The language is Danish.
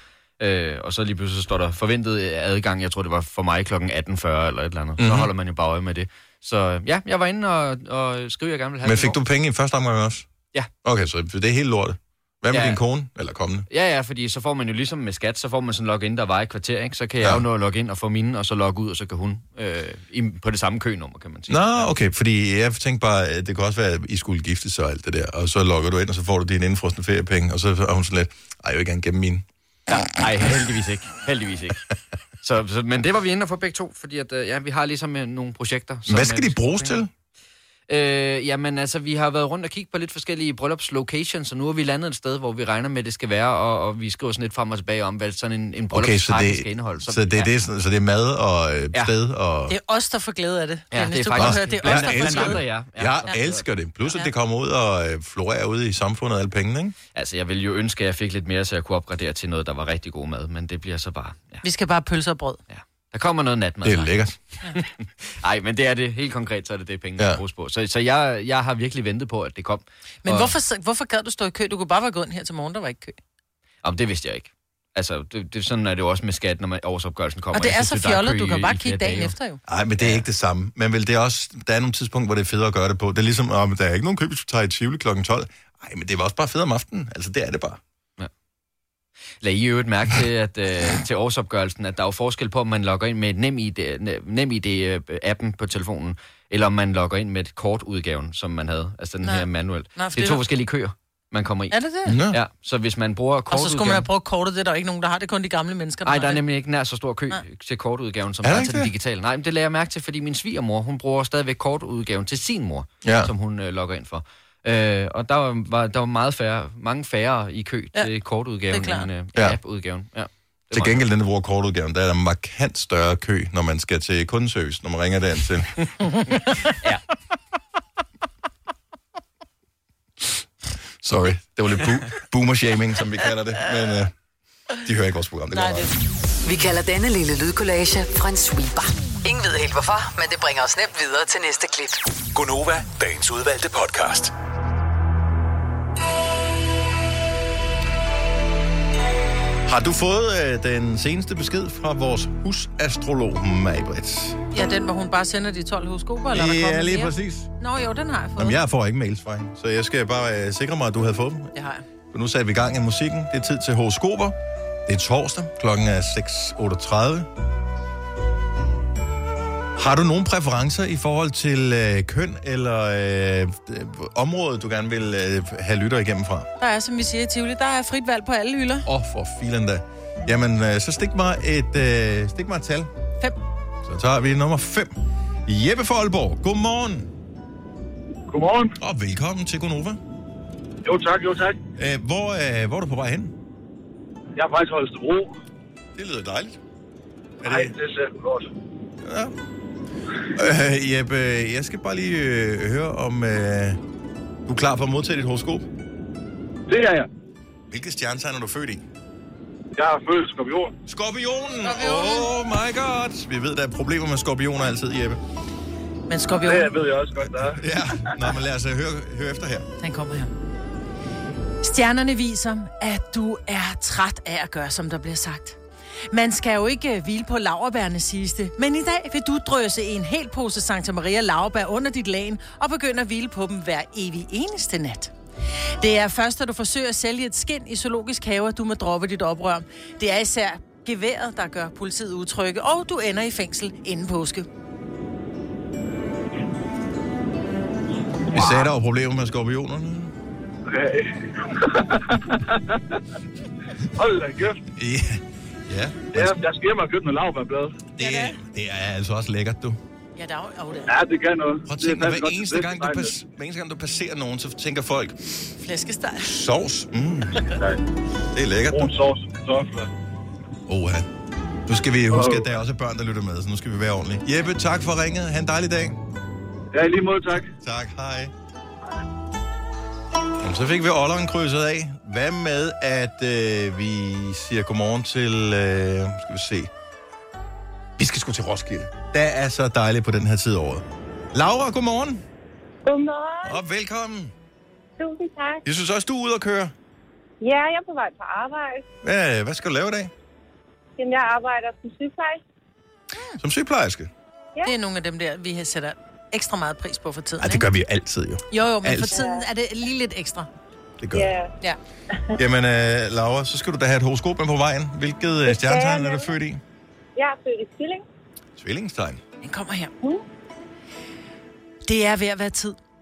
Øh, og så lige pludselig så står der forventet øh, adgang, jeg tror det var for mig klokken 18.40 eller et eller andet. Mm-hmm. Mhm. Så holder man jo bare øje med det. Så øh, ja, jeg var inde og, og skrev, jeg gerne ville have Men det i fik går. du penge i første omgang også? Ja. Okay, så det er helt lortet. Hvad med Ja. din kone? Eller kommende? Ja, ja, fordi så får man jo ligesom med skat, så får man sådan en login, der var i kvarter, ikke? Så kan jeg Ja. jo nå at logge ind og få mine, og så logge ud, og så kan hun øh, i, på det samme kønummer, kan man sige. Nå, okay, fordi jeg tænkte bare, at det kunne også være, at I skulle gifte sig og alt det der, og så logger du ind, og så får du dine indfrosne feriepenge, og så er hun sådan lidt, ej, jeg vil gerne gemme mine. Nej, heldigvis ikke. Heldigvis ikke. Så, så, men det var vi inde og få begge to, fordi at, øh, ja, vi har ligesom øh, nogle projekter. som, Hvad øh, skal vi de bruges finde. til? Øh, jamen altså, vi har været rundt og kigget på lidt forskellige bryllupslocations, og nu er vi landet et sted, hvor vi regner med, at det skal være, og, og vi skriver sådan lidt frem og tilbage om, hvad sådan en, en Okay, så bryllupspakke det, skal indeholde. så, det, er det, sådan- så det er mad og øh, Ja. sted og... Det er os, der får glæde af det. Ja, Dennis. det Du er faktisk- kan høre, det er Ja, os, det der er får elsker glæde. det. ja. Ja. Jeg elsker det. Plus, at det kommer ud og øh, florerer ude i samfundet af alle pengene, ikke? Altså, jeg ville jo ønske, at jeg fik lidt mere, så jeg kunne opgradere til noget, der var rigtig god mad, men det bliver så bare... Ja, Vi skal bare have pølser og brød. ja. Der kommer noget natmad. Det er snart. lækkert. Nej, men det er det. Helt konkret, så er det det, pengene Ja. ja. bruges på. Så, så jeg, jeg har virkelig ventet på, at det kom. Men Og- hvorfor, hvorfor gad du stå i kø? Du kunne bare være gået ind her til morgen, der var ikke kø. Jamen, det vidste jeg ikke. Altså, det, det, sådan er det jo også med skat, når man, årsopgørelsen kommer. Og det Jeg er synes så jo, der kø fjollet, du i- kan bare i kigge flere dagen dage, jo. efter jo. Nej, men det er ikke det samme. Men vil det også, der er nogle tidspunkter, hvor det er federe at gøre det på. Det er ligesom, om der er ikke nogen køb, hvis du tager i Tivoli kl. 12. Nej, men det var også bare federe om aftenen. Altså, det er det bare. Lad I øvrigt mærke til, at, øh, til årsopgørelsen, at der er jo forskel på, om man logger ind med et nem ID, nem ID appen på telefonen, eller om man logger ind med et kortudgaven, som man havde, altså den Nej. her manuelt. Nej, for det er det to er- forskellige køer, man kommer i. Er det det? Nå. Ja, så hvis man bruger Og så skulle man kortudgaven... have brugt kortet, det er der jo ikke nogen, der har. Det er kun de gamle mennesker, Nej, har der er det. nemlig ikke nær så stor kø Nej. til kortudgaven, som Er der der er ikke til den det? digitale. Nej, men det lader jeg mærke til, fordi min svigermor, hun bruger stadigvæk kortudgaven til sin mor, Ja. ja. som hun øh, logger ind for. Øh, og der var- var, der var meget færre, mange færre i kø Ja, til kortudgaven det er end øh, Ja. app-udgaven. Ja. Til gengæld den, der bruger kortudgaven, der er der markant større kø, når man skal til kundeservice, når man ringer derind til. Ja. Sorry, det var lidt bo- boomer-shaming, som vi kalder det. Men øh, de hører ikke vores program, det går Nej, Nej, det Vi kalder denne lille lydkollage en sweeper. Ingen ved helt hvorfor, men det bringer os nemt videre til næste klip. Gonova, dagens udvalgte podcast. Har du fået øh, den seneste besked fra vores husastrolog, Mabrit? Ja, den, hvor hun bare sender de 12 horoskoper, eller er der Ja, kommer lige mere? præcis. Nå, jo, den har jeg fået. Jamen, jeg får ikke mails fra hende, så jeg skal bare øh, sikre mig, at du havde fået dem. Det har jeg. For nu sætter vi i gang af musikken. Det er tid til horoskoper. Det er torsdag, klokken er 6.38. Har du nogen præferencer i forhold til øh, køn eller øh, øh, område, du gerne vil øh, have lytter igennem fra? Der er, som vi siger i Tivoli, der er frit valg på alle hylder. Åh, oh, for filen da. Jamen, øh, så stik mig, et, øh, stik mig et tal. Fem. Så tager vi nummer 5. Jeppe fra Aalborg, godmorgen Godmorgen. og velkommen til Gonova. Jo tak, jo tak. Øh, hvor, øh, hvor er du på vej hen? Jeg er faktisk Holstebro. Det lyder dejligt. Er Nej, det ser godt. Ja. Øh, Jeppe, jeg skal bare lige øh, høre, om øh, du er klar for at modtage dit horoskop. Det er jeg. Hvilke stjernetegn er du født i? Jeg er født skorpion. Skorpionen! Oh my god! Vi ved, der er problemer med skorpioner altid, Jeppe. Men Det Skorpion, ved jeg også godt, der er. Ja, Nå, men lad os øh, høre, høre efter her. den kommer her. Stjernerne viser, at du er træt af at gøre, som der bliver sagt. Man skal jo ikke øh, hvile på laverbærene, siges det. Men i dag vil du drøse en hel pose Santa Maria laverbær under dit lagen og begynde at hvile på dem hver evig eneste nat. Det er først, da du forsøger at sælge et skin i zoologisk have, at du må droppe dit oprør. Det er især geværet, der gør politiet utrygge, og du ender i fængsel inden påske. Vi sagde, der var problemer med skorpionerne. Hold da kæft. Ja, ja. Ja, jeg skal hjem og købe noget lavbærblad. Det, det er altså også lækkert, du. Ja, der er jo oh, der Ja, det kan noget. Prøv at tænke, dig, fandme hver godt eneste, til gang, du bedste pas, hver eneste gang, du passerer nogen, så tænker folk, er flæskesteg. sovs, mm, tegn. Nej, det er lækkert, du. Brun sovs og kartofler. Oha. Nu skal vi huske, at der er også børn, der lytter med, så nu skal vi være ordentlige. Jeppe, tak for ringet. Ha' en dejlig dag. Ja, i lige måde, tak. Tak, hej. Jamen, så fik vi Olleren krydset af. Hvad med, at øh, vi siger godmorgen til... Øh, skal vi se. Vi skal sgu til Roskilde. Der er så dejligt på den her tid af året. Laura, godmorgen. Godmorgen. Og velkommen. Tusind tak. Jeg synes også, du er ude at køre. Ja, jeg er på vej på arbejde. Hvad, hvad skal du lave i dag? Jamen, jeg arbejder som sygeplejerske. Som sygeplejerske? Ja. Det er nogle af dem der, vi har sætter ekstra meget pris på for tiden. Ej, det gør vi jo altid jo. Jo, jo, men altid. for tiden er det lige lidt ekstra. Det gør Ja. ja. Jamen, øh, Laura, så skal du da have et horoskop med på vejen. Hvilket øh, stjernetegn er du født i? Jeg er født i Stilling. Tvillingstegn. Den kommer her. Det er ved at være tid.